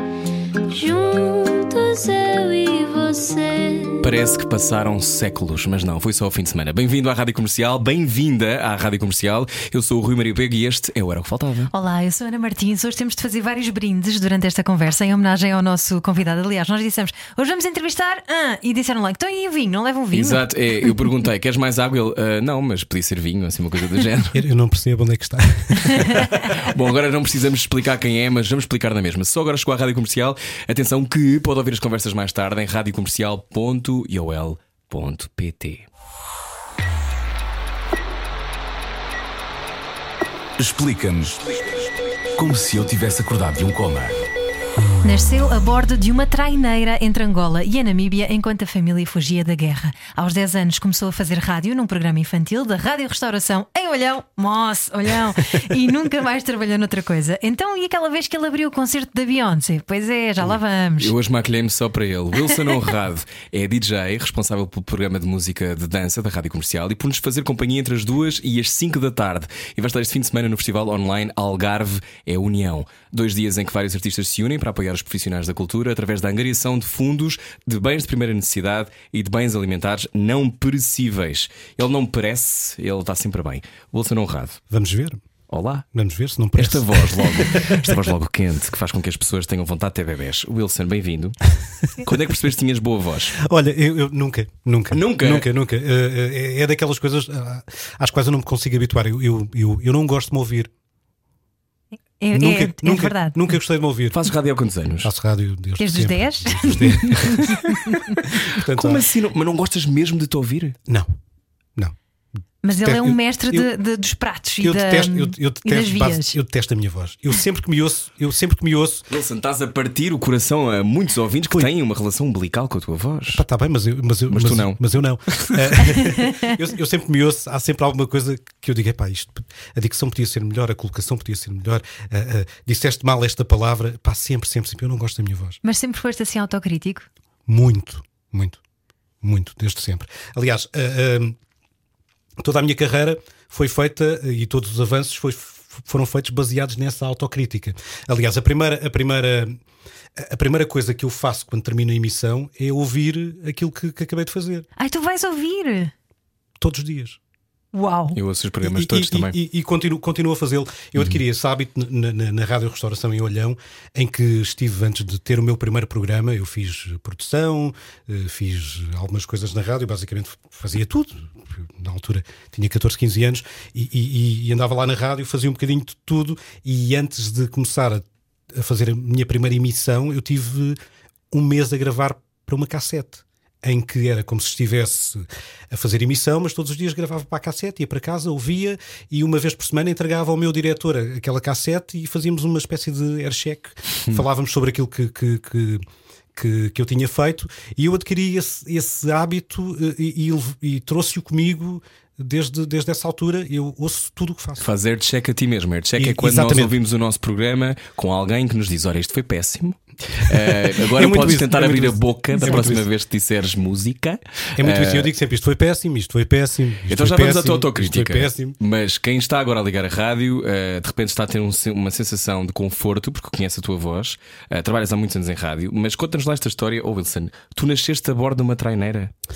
Juntos eu e você. Parece que passaram séculos, mas não, foi só o fim de semana. Bem-vindo à Rádio Comercial, bem-vinda à Rádio Comercial. Eu sou o Rui Maria Pego e este é o Era o que Faltava. Olá, eu sou a Ana Martins. Hoje temos de fazer vários brindes durante esta conversa em homenagem ao nosso convidado. Aliás, nós dissemos hoje vamos entrevistar ah, e disseram lá, então e o vinho? Não levam vinho? Exato, é, eu perguntei: queres mais água? Ele, "Ah, não, mas podia ser vinho, assim, uma coisa do género. Eu não percebo onde é que está. Bom, agora não precisamos explicar quem é, mas vamos explicar na mesma. Só agora chegou à Rádio Comercial. Atenção que pode ouvir as conversas mais tarde em radiocomercial.iol.pt. Explica-nos como se eu tivesse acordado de um coma. Nasceu a bordo de uma traineira entre Angola e a Namíbia enquanto a família fugia da guerra. Aos 10 anos começou a fazer rádio num programa infantil da Rádio Restauração em Olhão, Moss, Olhão, e nunca mais trabalhou noutra coisa. Então, e aquela vez que ele abriu o concerto da Beyoncé? Pois é, já lá vamos. Eu hoje maquilhei-me só para ele. Wilson Honrado é DJ, responsável pelo programa de música de dança da Rádio Comercial e por nos fazer companhia entre as duas e as 5 da tarde. E vai estar este fim de semana no festival online Algarve é União. Dois dias em que vários artistas se unem para apoiar os profissionais da cultura através da angariação de fundos de bens de primeira necessidade e de bens alimentares não perecíveis. Ele não perece, ele está sempre bem. Wilson Honrado, Vamos ver. olá. Vamos ver se não parece. Esta voz logo, esta voz logo quente que faz com que as pessoas tenham vontade de ter bebés. Wilson, bem-vindo. Quando é que percebeste que tinhas boa voz? Olha, eu, eu nunca, nunca. Nunca? Nunca, nunca. Eh, é daquelas coisas ah, às quais eu não me consigo habituar. Eu, eu, eu, eu não gosto de me ouvir. É, é- nunca, é nunca, verdade. Nunca gostei de me ouvir. Fazes rádio há quantos anos? Faço rádio desde, Desde os sempre. 10? Desde os 10. Portanto, Como há- assim? Não- Mas não gostas mesmo de te ouvir? Não. Mas ele é um mestre de- eu- de- dos pratos e, Eu da- detesto, eu, eu e das detesto, base- vias. eu detesto a minha voz. Eu sempre que me ouço, eu sempre que me ouço, Wilson, estás a partir o coração a muitos ouvintes que têm uma relação umbilical com a tua voz. Pá, tá bem, mas eu, mas eu, Mas tu não. Mas eu não. Eh, eu, eu sempre me ouço, há sempre alguma coisa que eu digo: pá, isto, a dicção podia ser melhor, a colocação podia ser melhor, eh, eh, disseste mal esta palavra, pá, sempre, sempre, sempre. Eu não gosto da minha voz. Mas sempre foste assim autocrítico? Muito, muito, muito, desde sempre. Aliás, eh, toda a minha carreira foi feita e todos os avanços foi- foram feitos baseados nessa autocrítica. Aliás, a primeira, a primeira, a primeira coisa que eu faço quando termino a emissão é ouvir aquilo que- que acabei de fazer. Ai, tu vais ouvir! todos os dias. Uau! Eu ouço os programas e, todos e- também. e- e continuo, continuo a fazê-lo. Eu adquiri esse hábito na, na, na Rádio Restauração em Olhão, em que estive antes de ter o meu primeiro programa. Eu fiz produção, eh, fiz algumas coisas na rádio, basicamente fazia tudo. Na altura tinha 14, 15 anos e, e- e andava lá na rádio, fazia um bocadinho de tudo. E antes de começar a, a fazer a minha primeira emissão, eu tive um mês a gravar para uma cassete em que era como se estivesse a fazer emissão, mas todos os dias gravava para a cassete, ia para casa, ouvia e uma vez por semana entregava ao meu diretor aquela cassete e fazíamos uma espécie de aircheck. Falávamos sobre aquilo que, que, que, que, que eu tinha feito e eu adquiri esse, esse hábito eh, e, e- e trouxe-o comigo desde, desde essa altura. Eu ouço tudo o que faço. Fazer check a ti mesmo. Air check E- é quando nós exatamente. ouvimos o nosso programa com alguém que nos diz: Olha, isto foi péssimo. Eh, agora É podes isso, tentar é abrir a isso. boca da É muito próxima isso. vez que disseres música. É muito Eh, isso. Eu digo sempre: isto foi péssimo, isto foi péssimo. Isto Então já foi vamos à tua péssimo, autocrítica. Foi péssimo. Mas quem está agora a ligar a rádio, eh, de repente está a ter um uma sensação de conforto, porque conhece a tua voz. Eh, trabalhas há muitos anos em rádio, mas conta-nos lá esta história, oh Wilson. Tu nasceste a bordo de uma traineira.